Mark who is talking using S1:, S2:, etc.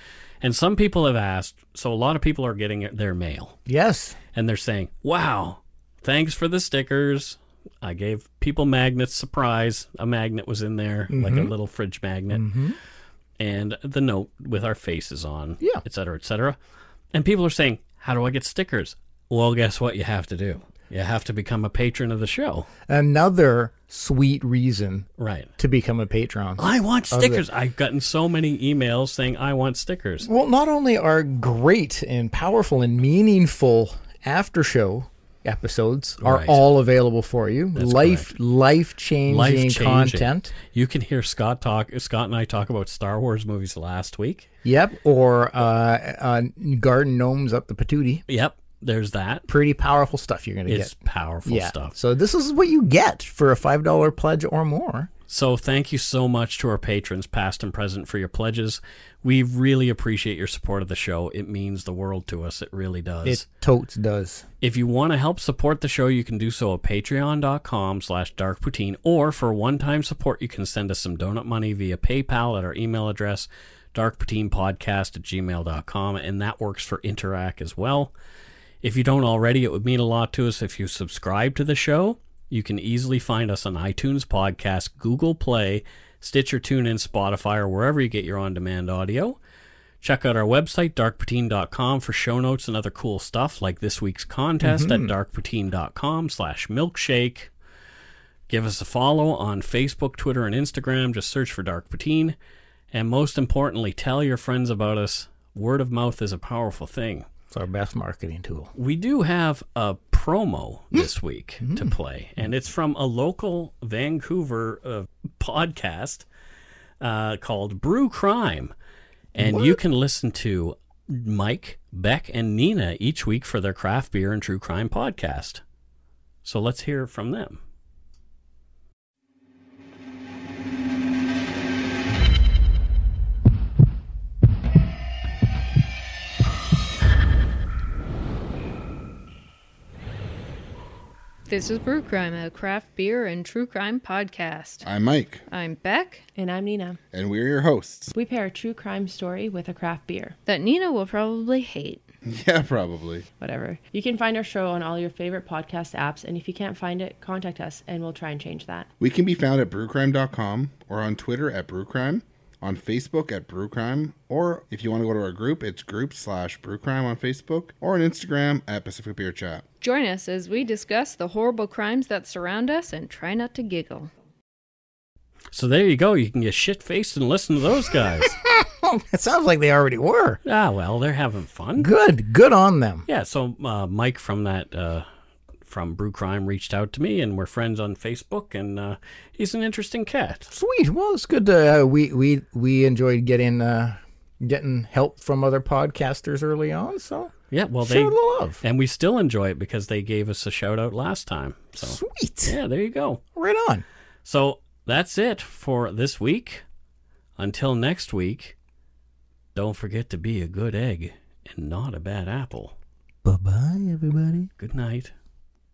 S1: And some people have asked, so a lot of people are getting their mail
S2: Yes.
S1: and they're saying, wow, thanks for the stickers. I gave people magnets, surprise. A magnet was in there, like
S2: Mm-hmm.
S1: a little fridge magnet, and the note with our faces on,
S2: Yeah.
S1: et cetera, et cetera. And people are saying, how do I get stickers? Well, guess what you have to do? You have to become a patron of the show.
S2: Another sweet reason
S1: Right.
S2: to become a patron.
S1: I want stickers. I've gotten so many emails saying, I want stickers.
S2: Well, not only are great and powerful and meaningful after show episodes are
S1: Right.
S2: all available for you. life life changing
S1: life-changing.
S2: content.
S1: You can hear Scott talk. Scott and I talk about Star Wars movies last week.
S2: Yep. Or uh, uh, garden gnomes up the patootie.
S1: Yep, there's that.
S2: Pretty powerful stuff you're gonna
S1: It's
S2: get.
S1: powerful
S2: Yeah.
S1: stuff.
S2: So this is what you get for a five dollar pledge or more.
S1: So thank you so much to our patrons, past and present, for your pledges. We really appreciate your support of the show. It means the world to us. It really does.
S2: It totes does.
S1: If you want to help support the show, you can do so at patreon.com slash darkpoutine, or for one-time support, you can send us some donut money via PayPal at our email address, darkpoutinepodcast at gmail.com, and that works for Interact as well. If you don't already, it would mean a lot to us if you subscribe to the show. You can easily find us on iTunes Podcast, Google Play, Stitcher, TuneIn, Spotify, or wherever you get your on-demand audio. Check out our website, darkpoutine.com, for show notes and other cool stuff like this week's contest at darkpoutine.com slash milkshake. Give us a follow on Facebook, Twitter, and Instagram. Just search for Dark Poutine. And most importantly, tell your friends about us. Word of mouth is a powerful thing.
S2: It's our best marketing tool.
S1: We do have a promo this week to play, and it's from a local Vancouver uh, podcast uh, called Brew Crime. And you can listen to Mike, Beck, and Nina each week for their craft beer and true crime podcast. So let's hear from them.
S3: This is Brew Crime, a craft beer and true crime podcast.
S4: I'm Mike,
S3: I'm Beck,
S5: And I'm Nina.
S4: and we're your hosts.
S5: We pair a true crime story with a craft beer.
S3: that Nina will probably hate.
S4: Yeah, probably.
S5: Whatever. You can find our show on all your favorite podcast apps, and if you can't find it, contact us and we'll try and change that.
S4: We can be found at brewcrime.com or on Twitter at brewcrime, on Facebook at brewcrime, or if you want to go to our group, it's group slash brewcrime on Facebook or on Instagram at Pacific Beer Chat.
S3: Join us as we discuss the horrible crimes that surround us and try not to giggle.
S1: So there you go. You can get shit faced and listen to those guys.
S2: It sounds like they already were.
S1: ah, well, they're having fun.
S2: Good. Good on them.
S1: Yeah, so uh, Mike from that uh, from Brew Crime reached out to me, and we're friends on Facebook, and uh, he's an interesting cat.
S2: Sweet. Well, it's good to uh, we we we enjoyed getting uh getting help from other podcasters early on. So
S1: Yeah, well, they
S2: share the love.
S1: and we still enjoy it because they gave us a shout out last time. So
S2: Sweet.
S1: yeah, there you go.
S2: Right on.
S1: So that's it for this week. Until next week, don't forget to be a good egg and not a bad apple.
S2: Bye bye, everybody.
S1: Good night.